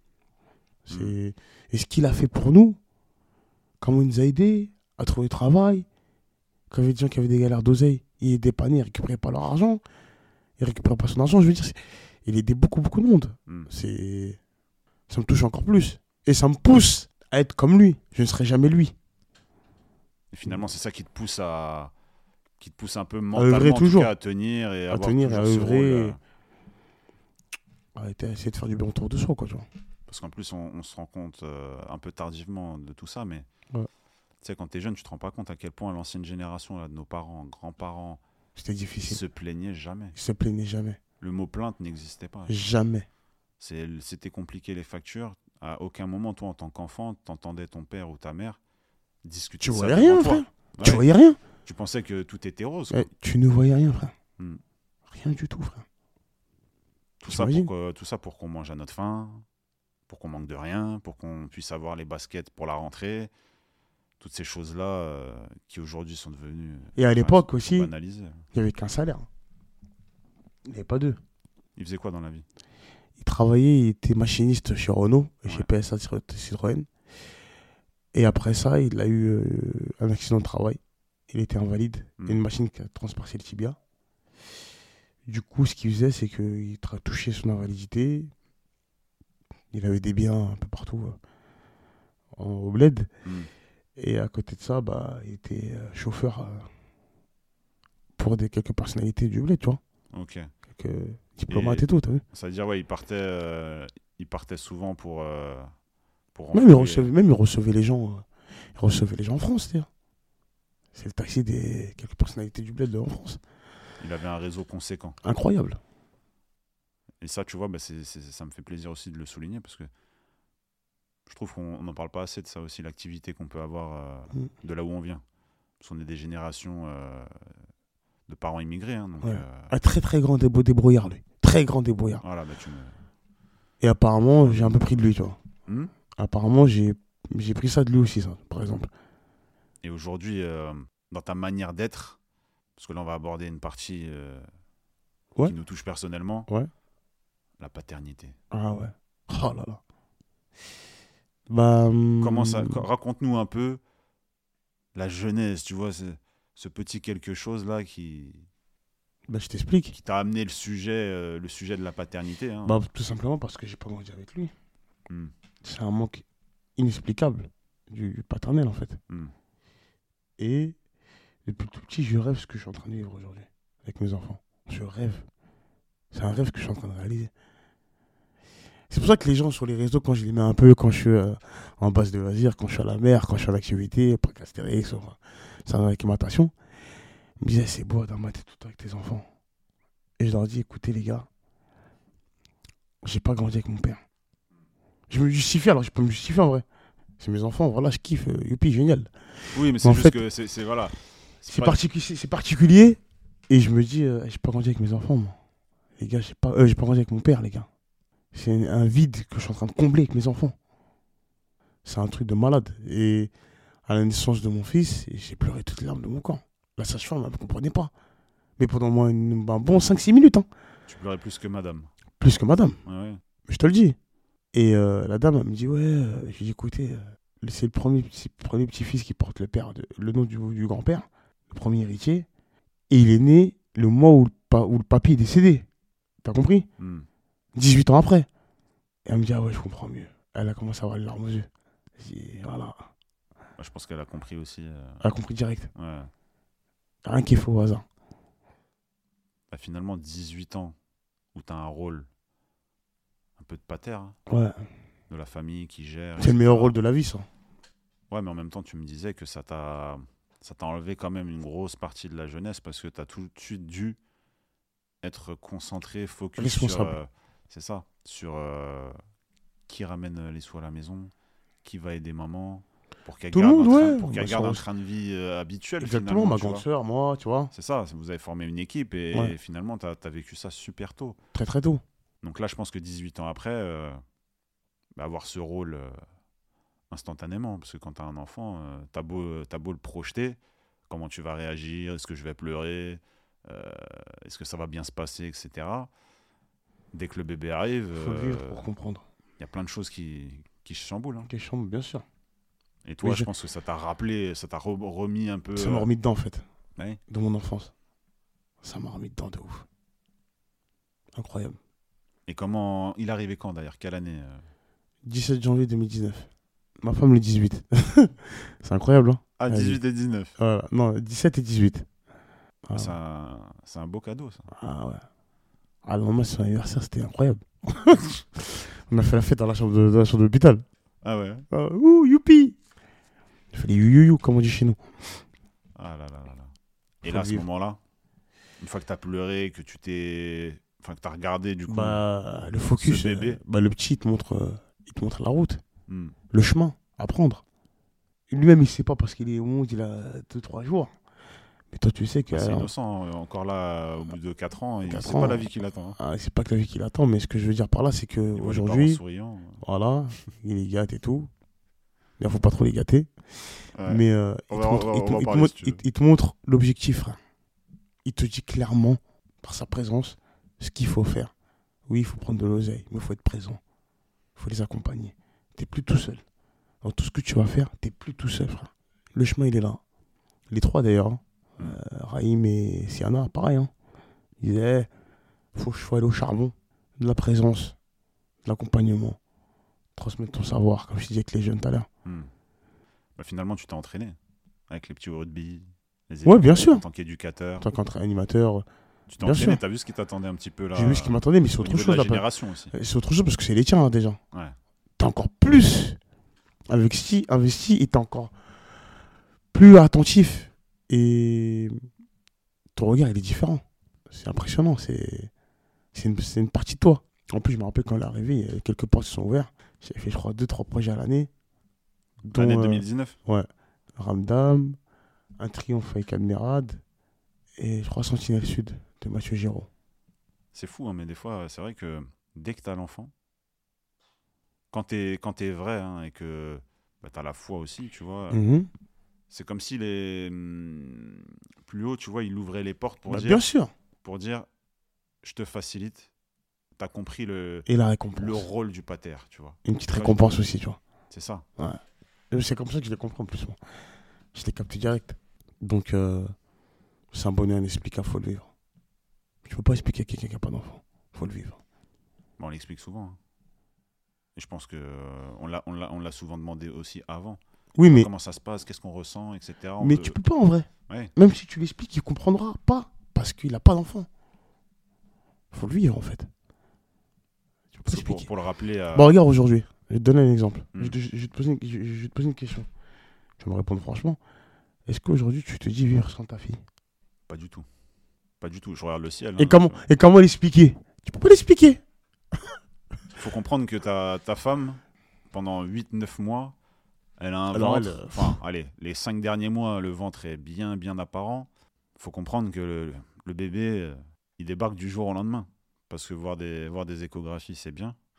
C'est- Et ce qu'il a fait pour nous, comment il nous a aidés à trouver du travail, quand il y avait des gens qui avaient des galères d'oseille, il dépanné, ils récupéraient pas leur argent, ils récupéraient pas son argent, je veux dire, il aidait beaucoup, beaucoup de monde. Hmm. C'est ça me touche encore plus et ça me pousse à être comme lui je ne serai jamais lui Et finalement, c'est ça qui te pousse à. qui te pousse un peu mentalement toujours. cas, à tenir et À avoir tenir et à œuvrer. euh, à à essayer de faire du bien autour de soi quoi tu vois Parce qu'en plus, on, on se rend compte euh, un peu tardivement de tout ça, mais Ouais. tu sais, quand t'es jeune, tu te rends pas compte à quel point l'ancienne génération là, de nos parents, grands-parents, c'était difficile se plaignaient jamais. il se plaignait jamais Le mot plainte n'existait pas. jamais C'était compliqué les factures. À aucun moment, toi, en tant qu'enfant, t'entendais ton père ou ta mère discuter tu voyais rien frère Ouais. tu voyais rien Tu pensais que tout était rose. Eh, tu ne voyais rien frère Hmm. rien du tout frère Tout ça, pour que- tout ça pour qu'on mange à notre faim, pour qu'on manque de rien, pour qu'on puisse avoir les baskets pour la rentrée. Toutes ces choses-là euh, qui aujourd'hui sont devenues. et à l'époque aussi banalisées. il n'y avait qu'un salaire il n'y avait pas deux Il faisait quoi dans la vie? Il travaillait il était machiniste chez Renault et chez. PSA Citro- Citroën et après ça il a eu euh, un accident de travail il était invalide. Il y a une machine qui a transpercé le tibia. Du coup, ce qu'il faisait, c'est qu'il tra- touchait son invalidité. Il avait des biens un peu partout euh, en, au bled. Hmm. Et à côté de ça, bah, il était euh, chauffeur euh, pour des, quelques personnalités du bled, tu vois. Ok. Quelques diplomates et, tout, t'as vu Ça veut dire, ouais, il partait, il partait souvent pour. pour même il, recevait, même il recevait les gens. il recevait les gens en France, c'est-à-dire. C'est le taxi des quelques personnalités du bled de- en France. il avait un réseau conséquent. Incroyable. Et ça, tu vois, bah, ça me fait plaisir aussi de le souligner parce que je trouve qu'on n'en parle pas assez de ça aussi, l'activité qu'on peut avoir euh, Mm. de là où on vient. Parce qu'on est des générations euh, de parents immigrés. hein, donc, Ouais. euh, Un très très grand débo- débrouillard, lui. Très grand débrouillard. voilà, bah, tu me- Et apparemment, j'ai un peu pris de lui, tu vois. Hmm? Apparemment, j'ai j'ai pris ça de lui aussi, ça, par exemple. Et aujourd'hui, dans ta manière d'être, parce que là, on va aborder une partie Ouais. qui nous touche personnellement, Ouais. La paternité. Ah ouais. Oh là là. Bah. hum, Comment ça co- Raconte-nous un peu la jeunesse, tu vois, ce, ce petit quelque chose là qui, Bah, je t'explique. qui t'a amené le sujet, euh, le sujet de la paternité. hein. Bah, tout simplement parce que j'ai pas grandi avec lui. Hmm, C'est un manque inexplicable du paternel, en fait. hmm. Et depuis tout petit, je rêve ce que je suis en train de vivre aujourd'hui avec mes enfants. Je rêve. C'est un rêve que je suis en train de réaliser. C'est pour ça que les gens sur les réseaux, quand je les mets un peu, quand je suis euh, en base de loisirs, quand je suis à la mer, quand je suis en activité, pas Astérix, enfin, c'est en alimentation, ils me disaient c'est beau dans ma tête tout le temps avec tes enfants. Et je leur dis écoutez les gars, j'ai pas grandi avec mon père. Je me justifie, alors je peux me justifier en vrai. C'est mes enfants, voilà, je kiffe, euh, youpi, génial. Oui, mais c'est juste fait, que c'est c'est- voilà. C'est particulier. Et je me dis, euh, j'ai pas grandi avec mes enfants, moi. Les gars, j'ai pas, euh, j'ai pas grandi avec mon père, les gars. C'est un vide que je suis en train de combler avec mes enfants. C'est un truc de malade. Et à la naissance de mon fils, j'ai pleuré toutes les larmes de mon corps. La sage-femme, elle ne comprenait pas. Mais pendant moi, une, un bon 5-6 minutes, hein. Tu pleurais plus que madame. plus que madame. Ouais. Je te le dis. Et euh, la dame, elle me dit, ouais, euh, j'ai dit, écoutez, euh, c'est le premier, petit- premier petit-fils qui porte le, père de- le nom du, du grand-père, le premier héritier. Et il est né le mois où le, pa- où le papy est décédé. T'as compris? Hmm. 18 ans après. Et elle me dit, ah ouais, je comprends mieux. Elle a commencé à avoir les larmes aux yeux. Dit, voilà. Bah, je pense qu'elle a compris aussi. euh, Elle a compris direct. ouais. Rien qui est faux au hasard. Bah, finalement, 18 ans où tu as un rôle un peu de pater, hein, Ouais. de la famille qui gère. C'est le meilleur rôle de la vie, ça. Ouais, mais en même temps, tu me disais que ça t'a ça t'a enlevé quand même une grosse partie de la jeunesse parce que tu as tout de suite dû être concentré, focus sur. Euh, c'est ça, sur euh, qui ramène les sous à la maison, qui va aider maman, pour qu'elle garde, monde, un train- ouais. pour qu'elle Bah, garde ça- un train de vie euh, habituel. Exactement, ma tu grande sœur, moi, tu vois, C'est ça, vous avez formé une équipe et, Ouais. finalement, tu as, vécu ça super tôt. très très tôt. Donc là, je pense que 18 ans après, euh, bah, avoir ce rôle euh, instantanément, parce que quand tu as un enfant, t'as beau, t'as beau le projeter, comment tu vas réagir, est-ce que je vais pleurer, est-ce que ça va bien se passer, etc. Dès que le bébé arrive, Il faut le euh, vivre pour comprendre. il y a plein de choses qui, qui chamboulent. hein. Quelle chambre, bien sûr. Et toi, je je- pense que ça t'a rappelé, ça t'a re- remis un peu. Ça m'a euh, remis dedans, en fait, ouais. de mon enfance. Ça m'a remis dedans de ouf. Incroyable. Et comment. Il est arrivé quand d'ailleurs? Quelle année euh? 17 janvier 2019. Ma femme le 18. c'est incroyable, hein Ah, Vas-y. 18 et 19. Voilà. Non, 17 et 18. Ah, C'est un, c'est un beau cadeau, ça. ah ouais. Ah non, moi, son anniversaire, c'était incroyable. On a fait la fête dans la chambre de, dans la chambre d'hôpital. Ah ouais Ah, ouh, youpi Il fallait you, comme on dit chez nous. Ah là là là là. Et Faut là, à ce moment-là, une fois que t'as pleuré, que tu t'es. Enfin, que t'as regardé du coup. Bah, le focus. bébé. euh, bah, le petit, il te montre, euh, il te montre la route, hmm. le chemin à prendre. Lui-même, il sait pas parce qu'il est au monde, il a 2-3 jours. Mais toi, tu sais que. C'est alors, innocent. hein. Encore là, au bout de 4 ans, c'est pas la vie qu'il attend. hein. ah, c'est pas que la vie qu'il attend, mais ce que je veux dire par là, c'est que aujourd'hui, voilà, il les gâte et tout. Il faut pas trop les gâter. Ouais. Mais euh, il, va- te montre, on va- il te- on va il te parler, montre- si tu veux. il- il te montre l'objectif. Il te dit clairement, par sa présence, ce qu'il faut faire. Oui, il faut prendre de l'oseille, mais il faut être présent. Il faut les accompagner. Tu plus tout seul. Dans tout ce que tu vas faire, tu plus tout seul, frère. Le chemin, il est là. Les trois, d'ailleurs. Euh, Raïm et Siana, pareil. Hein. Ils disaient, faut, faut aller au charbon. De la présence, de l'accompagnement. Transmettre ton savoir, comme je disais avec les jeunes tout à l'heure. Hmm. Bah, finalement, tu t'es entraîné avec les petits rugby. Les Ouais, bien sûr. En tant qu'éducateur. En tant qu'animateur, Tu t'es entraîné, t'as vu ce qui t'attendait un petit peu là J'ai vu ce qui m'attendait, mais c'est au autre chose. la aussi. C'est autre chose parce que c'est les tiens hein, déjà. Ouais. T'es encore plus investi, investi et t'es encore plus attentif. Et ton regard, il est différent. C'est impressionnant. C'est une, une partie de toi. En plus, je me rappelle quand elle est arrivée, quelques portes qui sont ouvertes. J'ai fait, je crois, deux, trois projets à l'année. dont, Année euh, 2019 Ramdam, un triomphe avec Admirad et je crois Sentinelle Sud de Mathieu Giraud. C'est fou, hein, mais des fois, c'est vrai que dès que tu as l'enfant, quand tu es, quand vrai hein, et que bah, tu as la foi aussi, tu vois, Mhm. C'est comme si les hum, plus haut, tu vois, il ouvrait les portes pour, Bah, dire, bien sûr. pour dire je te facilite, tu as compris le, Et la récompense. le rôle du pater, tu vois. Une petite Ouais, récompense aussi, tu vois. C'est ça. Et C'est comme ça que je l'ai compris en plus. moi. Je l'ai capté direct. Donc, euh, c'est un bonheur inexplicable, faut le vivre. Tu peux pas expliquer à quelqu'un qui n'a pas d'enfant. faut le vivre. Bon, on l'explique souvent. hein. Et je pense que euh, on l'a- on l'a on l'a souvent demandé aussi avant. Oui, mais, Comment ça se passe, qu'est-ce qu'on ressent, etc. On mais peut- tu peux pas en vrai. Ouais. Même si tu l'expliques, il comprendra pas. Parce qu'il n'a pas d'enfant. faut le vivre en fait. Tu peux pour, pour le rappeler à... Bon, regarde aujourd'hui. Je vais te donner un exemple. Hmm. Je, te- je vais te poser une, je- je vais te poser une question. Tu vas me répondre franchement. Est-ce qu'aujourd'hui tu te dis vivre sans ta fille? Pas du tout. Pas du tout. Je regarde le ciel. et, hein, comment, euh, et comment l'expliquer? Tu peux pas l'expliquer. faut comprendre que ta, ta femme, pendant 8-9 mois, elle a un Alors, ventre. elle, euh, Enfin, allez, les 5 derniers mois, le ventre est bien, bien apparent. faut comprendre que le, le bébé, euh, il débarque du jour au lendemain. Parce que voir des, voir des échographies, c'est bien.